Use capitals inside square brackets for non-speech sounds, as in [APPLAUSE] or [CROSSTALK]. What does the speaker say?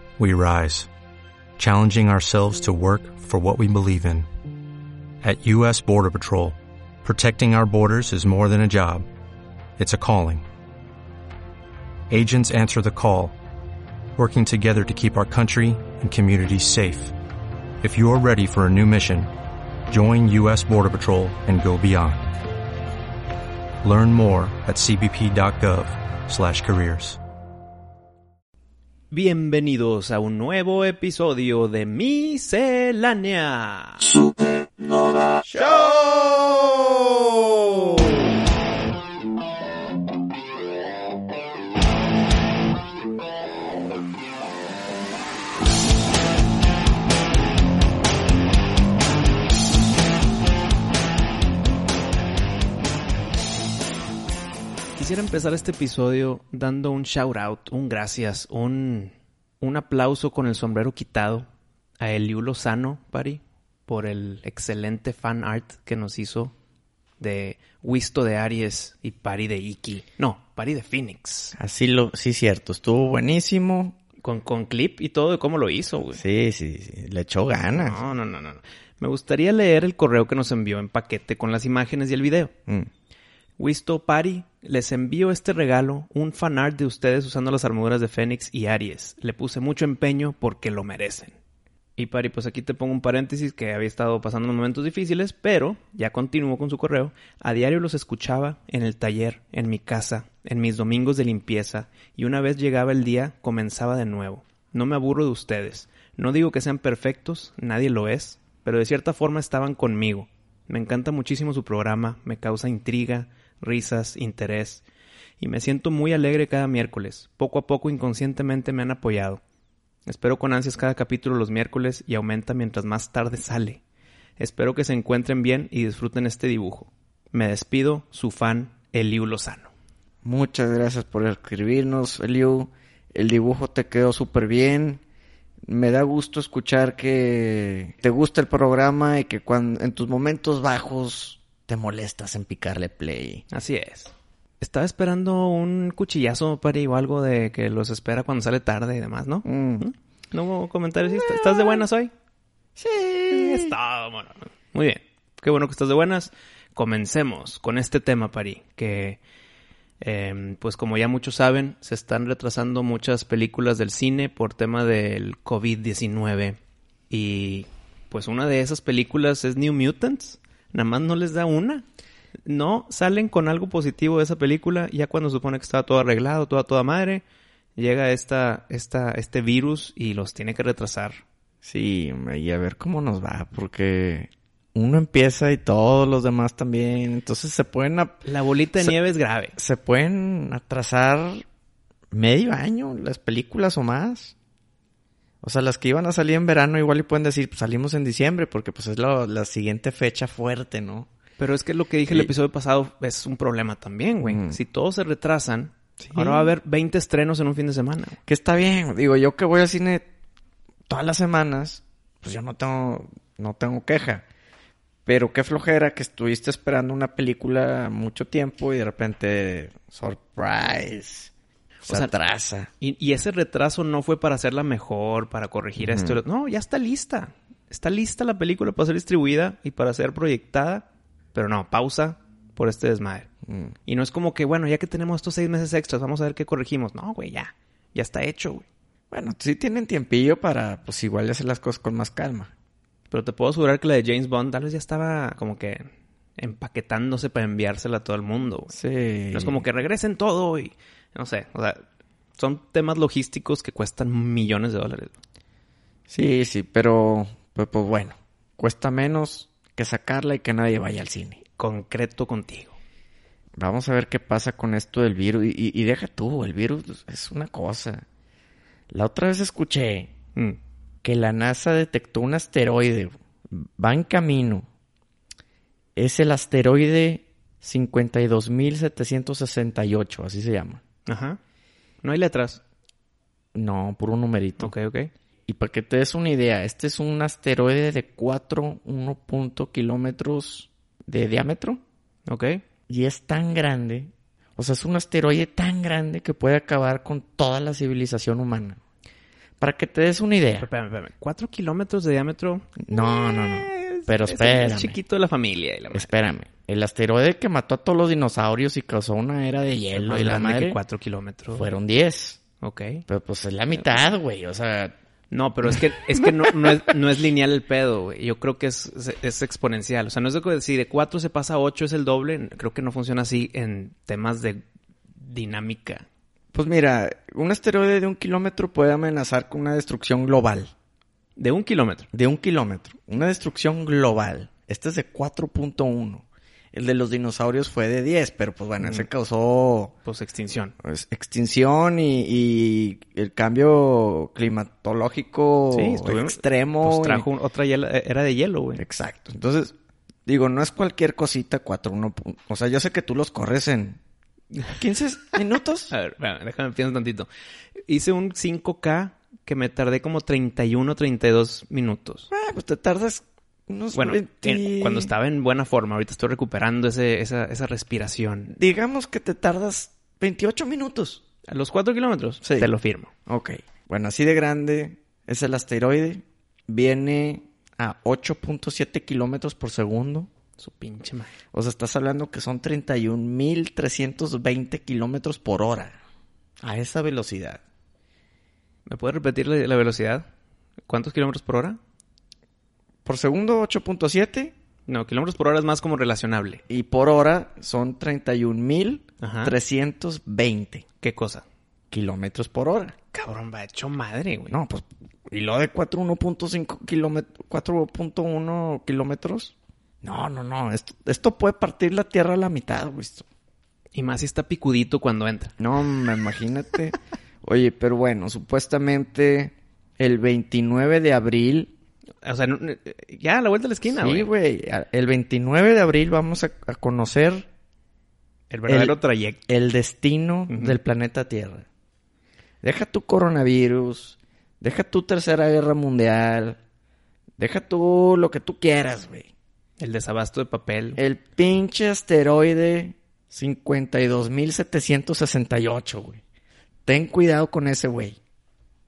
we rise, challenging ourselves to work for what we believe in. At U.S. Border Patrol, protecting our borders is more than a job, it's a calling. Agents answer the call, working together to keep our country and communities safe. If you're ready for a new mission, join U.S. Border Patrol and go beyond. Learn more at cbp.gov slash careers. Bienvenidos a un nuevo episodio de Miscelánea Show. Quisiera empezar este episodio dando un shout out, un gracias, un, un aplauso con el sombrero quitado a Eliu Lozano, Pari, por el excelente fan art que nos hizo de Wisto de Aries y Pari de Iki. No, Pari de Phoenix. Así lo, sí, cierto, estuvo buenísimo. Con, con clip y todo de cómo lo hizo, güey. Sí, sí, sí, le echó ganas. No, no, no, no. no. Me gustaría leer el correo que nos envió en paquete con las imágenes y el video. Mm. Wisto Pari, les envío este regalo, un fanart de ustedes usando las armaduras de Fénix y Aries. Le puse mucho empeño porque lo merecen. Y Pari, pues aquí te pongo un paréntesis que había estado pasando momentos difíciles, pero ya continúo con su correo. A diario los escuchaba en el taller, en mi casa, en mis domingos de limpieza, y una vez llegaba el día, comenzaba de nuevo. No me aburro de ustedes. No digo que sean perfectos, nadie lo es, pero de cierta forma estaban conmigo. Me encanta muchísimo su programa, me causa intriga, risas, interés, y me siento muy alegre cada miércoles. Poco a poco inconscientemente me han apoyado. Espero con ansias cada capítulo los miércoles y aumenta mientras más tarde sale. Espero que se encuentren bien y disfruten este dibujo. Me despido, su fan, Eliu Lozano. Muchas gracias por escribirnos, Eliu. El dibujo te quedó súper bien. Me da gusto escuchar que te gusta el programa y que cuando, en tus momentos bajos te molestas en picarle play. Así es. Estaba esperando un cuchillazo, Pari, o algo de que los espera cuando sale tarde y demás, ¿no? Mm. ¿No hubo comentarios? ¿Est- ¿Estás de buenas hoy? Sí. Es todo, mono. Muy bien. Qué bueno que estás de buenas. Comencemos con este tema, Pari, que eh, pues como ya muchos saben, se están retrasando muchas películas del cine por tema del COVID-19. Y pues una de esas películas es New Mutants. Nada más no les da una. No salen con algo positivo de esa película. Ya cuando se supone que estaba todo arreglado, toda toda madre, llega esta, esta, este virus y los tiene que retrasar. Sí, hombre, y a ver cómo nos va, porque uno empieza y todos los demás también. Entonces se pueden, ap- La bolita de Se- nieve es grave. se pueden atrasar medio año las películas o más. O sea, las que iban a salir en verano igual y pueden decir, pues salimos en diciembre, porque pues es lo- la siguiente fecha fuerte, ¿no? Pero es que lo que dije el Y- episodio pasado es un problema también, güey. Mm. Si todos se retrasan, Sí. ahora va a haber 20 estrenos en un fin de semana. güey. Que está bien, digo, yo que voy al cine todas las semanas, pues yo no tengo, no tengo queja. Pero qué flojera que estuviste esperando una película mucho tiempo y de repente, surprise, se O sea, atrasa. Y, y ese retraso no fue para hacerla mejor, para corregir esto. y lo- No, ya está lista. Está lista la película para ser distribuida y para ser proyectada. Pero no, pausa por este desmadre. Mm. Y no es como que, bueno, ya que tenemos estos seis meses extras, vamos a ver qué corregimos. No, güey, ya. Ya está hecho, güey. Bueno, sí tienen tiempillo para, pues igual hacer las cosas con más calma. Pero te puedo asegurar que la de James Bond tal vez ya estaba como que empaquetándose para enviársela a todo el mundo. güey. Sí. No es como que regresen todo y no sé, o sea, son temas logísticos que cuestan millones de dólares. Sí, sí, pero pues, pues bueno, cuesta menos que sacarla y que nadie vaya al cine. Concreto contigo. Vamos a ver qué pasa con esto del virus. Y, y- y deja tú, el virus es una cosa. La otra vez escuché Mm. que la NASA detectó un asteroide. Va en camino. Es el asteroide 52.768, así se llama. Ajá. No hay letras. No, por un numerito. Ok, ok. Y para que te des una idea, este es un asteroide de 4, 1. kilómetros de diámetro. Ok. Y es tan grande, o sea, es un asteroide tan grande que puede acabar con toda la civilización humana. Para que te des una Pero idea. espérame, espérame. Cuatro kilómetros de diámetro. Eh, No, no, no. Es- Pero es el espérame. más chiquito de la familia. y la madre. Espérame. El asteroide que mató a todos los dinosaurios y causó una era de Es hielo más y la grande que madre. cuatro kilómetros. Fueron 10. Ok. Pero pues es la mitad, güey. O sea, No, pero es que, es que no, no es, no es lineal el pedo, güey. Yo creo que es, es- es exponencial. O sea, no es de que si de 4 se pasa a 8 es el doble. Creo que no funciona así en temas de dinámica. Pues mira, un asteroide de un kilómetro puede amenazar con una destrucción global. De un kilómetro. De un kilómetro. Una destrucción global. Este es de 4.1. El de los dinosaurios fue de 10, pero pues bueno, Mm. ese causó Pues extinción. pues, extinción y, y el cambio climatológico Sí, estuvimos- extremo. Pues y- trajo un- otra hiela- era de hielo, güey. Exacto. Entonces, digo, no es cualquier cosita 4.1. pu- O sea, yo sé que tú los corres en 15 [LAUGHS] minutos. A ver, espérame, déjame pienso tantito. Hice un 5K que me tardé como 31, 32 minutos. Ah, pues te tardas unos Bueno, en- 20. cuando estaba en buena forma, ahorita estoy recuperando ese- esa, esa respiración. Digamos que te tardas 28 minutos. A los 4 kilómetros, Sí. te lo firmo. Ok. Bueno, así de grande es el asteroide. Viene a 8.7 kilómetros por segundo. Su pinche madre. O sea, estás hablando que son 31.320 kilómetros por hora. A esa velocidad. ¿Me puedes repetir la, la velocidad? ¿Cuántos kilómetros por hora? Por segundo 8.7 No, kilómetros por hora es más como relacionable. y por hora son Ajá. 31.320 ¿Qué cosa? kilómetros por hora. Cabrón, va hecho madre, güey. No, pues. Y lo de 4.1.5 kilómetros. 4.1 kilómetros. No, no, no. Esto, esto puede partir la tierra a la mitad, güey. esto. Y más si está picudito cuando entra. No, me imagínate. Oye, pero bueno, supuestamente el 29 de abril. O sea, no- no- ya a la vuelta de la esquina, sí, güey. güey. a- El 29 de abril vamos a, a conocer el verdadero El- trayecto. el destino Ujú. del planeta Tierra. Deja tu coronavirus. Deja tu tercera guerra mundial. Deja tú lo que tú quieras, güey. El desabasto de papel. El pinche asteroide 52.768, güey. Ten cuidado con ese, güey.